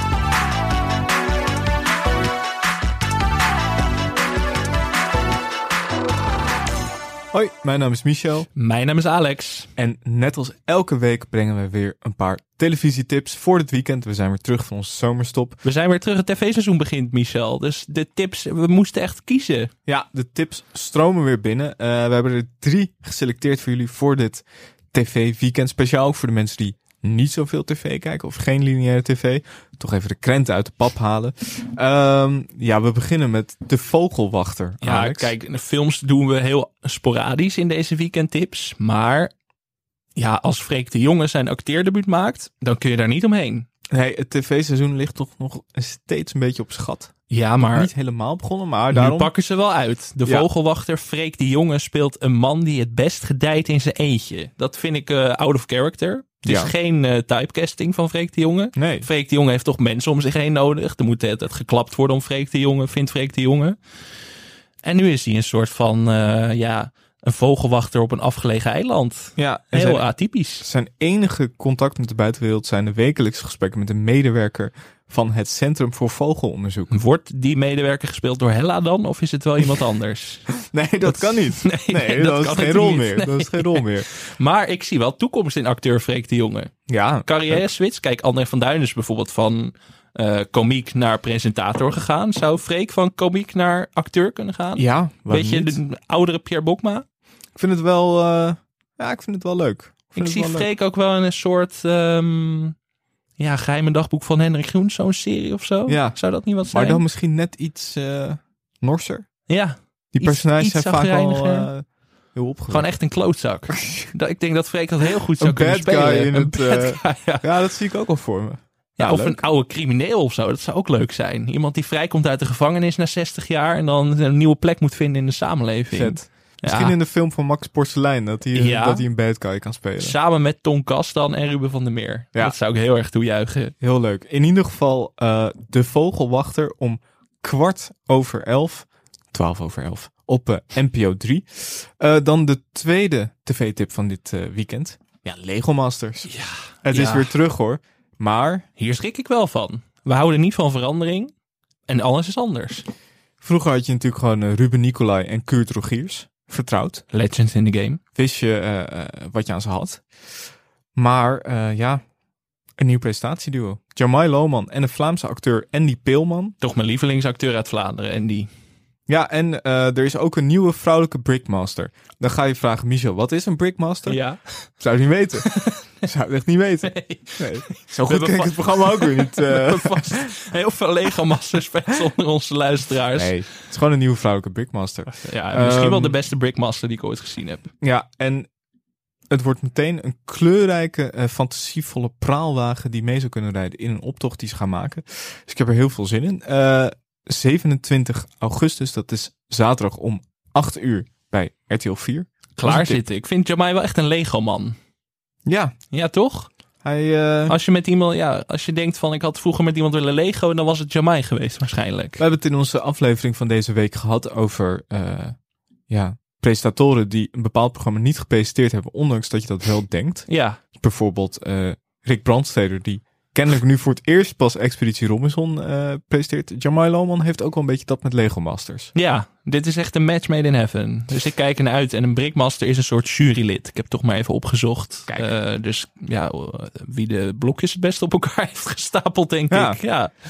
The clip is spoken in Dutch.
Hoi, mijn naam is Michel. Mijn naam is Alex. En net als elke week brengen we weer een paar televisietips voor dit weekend. We zijn weer terug van onze zomerstop. We zijn weer terug. Het tv-seizoen begint, Michel. Dus de tips, we moesten echt kiezen. Ja, de tips stromen weer binnen. Eh, we hebben er drie geselecteerd voor jullie voor dit tv-weekend. Speciaal ook voor de mensen die niet zoveel tv kijken of geen lineaire tv. Toch even de krenten uit de pap halen. Ehm, ja, we beginnen met De Vogelwachter, Ja, Alex. kijk, de films doen we heel sporadisch in deze weekendtips. Maar ja, als Freek de Jonge zijn acteerdebuut maakt, dan kun je daar niet omheen. Nee, het tv-seizoen ligt toch nog steeds een beetje op schat. Ja, maar Niet helemaal begonnen, maar nu daarom... pakken ze wel uit. De Ja. vogelwachter Freek de Jonge speelt een man die het best gedijt in zijn eentje. Dat vind ik eh, out of character. Het Ja. is geen eh, typecasting van Freek de Jonge. Nee, Freek de Jonge heeft toch mensen om zich heen nodig. Er moet de hele tijd geklapt worden om Freek de Jonge, vindt Freek de Jonge. En nu is hij een soort van, eh, ja, een vogelwachter op een afgelegen eiland. ja, er zijn Heel atypisch. Zijn enige contact met de buitenwereld zijn de wekelijkse gesprekken met een medewerker van het Centrum voor Vogelonderzoek. Wordt die medewerker gespeeld door Hella dan? Of is het wel iemand anders? Nee, dat, kan niet. Nee, nee, dat, dat is kan geen het rol niet. meer. Dat is geen rol meer. maar ik zie wel toekomst in acteur Freek de Jonge. Ja, Carrière switch. Kijk, André van Duin is bijvoorbeeld van eh komiek naar presentator gegaan. Zou Freek van komiek naar acteur kunnen gaan? ja waarom Weet je, niet? de oudere Pierre Bokma? Ik vind het wel, eh, ja, ik vind het wel leuk. Ik, vind Ik het zie wel leuk. Freek ook wel in een soort ehm, ja, geheime dagboek van Hendrik Groen, zo'n serie of zo. Ja. Zou dat niet wat Maar zijn? dan misschien net iets eh norser. ja, Die Iets- personages iets zijn vaak wel zagrijniger. eh, heel opgewekt. gewoon echt een klootzak. Dat- ik denk dat Freek dat heel goed zou Een kunnen bad guy spelen. in Een het, bad eh, guy, ja. Ja, dat zie ik ook wel voor me. Ja, Ja, of leuk. een oude crimineel of zo. Dat zou ook leuk zijn. Iemand die vrijkomt uit de gevangenis na 60 jaar en dan een nieuwe plek moet vinden in de samenleving. Vet. Misschien Ja. in de film van Max Porcelein dat hij, Ja. dat hij een bad guy kan spelen. Samen met Ton Kastan en Ruben van der Meer. Ja. Dat zou ik heel erg toejuichen. Heel leuk. In ieder geval eh, de vogelwachter om kwart over elf. Twaalf over elf. Op eh, NPO 3. Eh, dan de tweede tv-tip van dit eh, weekend. Ja, Lego Masters. Ja, Het is ja. weer terug hoor. Maar Hier schrik ik wel van. We houden niet van verandering en alles is anders. vroeger had je natuurlijk gewoon eh, Ruben Nicolai en Kurt Rogiers. Vertrouwd. Legends in the game. Wist je eh, eh, wat je aan ze had. Maar eh, ja, een nieuw presentatieduo. Jamai Lohman en de Vlaamse acteur Andy Peelman Toch mijn lievelingsacteur uit Vlaanderen. En die. Ja, en eh, er is ook een nieuwe vrouwelijke Brickmaster. Dan ga je vragen, Michel, wat is een Brickmaster? Ja. Zou je niet weten. Zou het echt niet weten. Nee. Zo goed hebben ken ik va- het programma ook weer niet. eh. Vast heel veel Lego Masters fans onder onze luisteraars. nee, het is gewoon een nieuwe vrouwelijke Brickmaster. Ja, misschien wel Ehm, de beste Brickmaster die ik ooit gezien heb. Ja, en het wordt meteen een kleurrijke, eh, fantasievolle praalwagen die mee zou kunnen rijden in een optocht die ze gaan maken. Dus ik heb er heel veel zin in. Eh, 27 augustus, dat is zaterdag om 8 uur bij RTL 4. Klaar tip. zitten. Ik vind Jamai wel echt een Lego man. Ja, Ja, toch? hij... eh, Als je met iemand, ja, als je denkt van ik had vroeger met iemand willen Lego, dan was het Jamai geweest waarschijnlijk. We hebben het in onze aflevering van deze week gehad over eh, ja, presentatoren die een bepaald programma niet gepresenteerd hebben, ondanks dat je dat wel denkt. Ja, Bijvoorbeeld eh, Rick Brandsteder, die kennelijk nu voor het eerst pas Expeditie Robinson eh, presenteert. Jamai Lohman heeft ook wel een beetje dat met Lego Masters. ja, dit is echt een match made in heaven. Dus ik kijk ernaar uit. En een Brickmaster is een soort jurylid. Ik heb toch maar even opgezocht. Kijk. Eh, dus ja, wie de blokjes het best op elkaar heeft gestapeld, denk Ja. ik. Ja.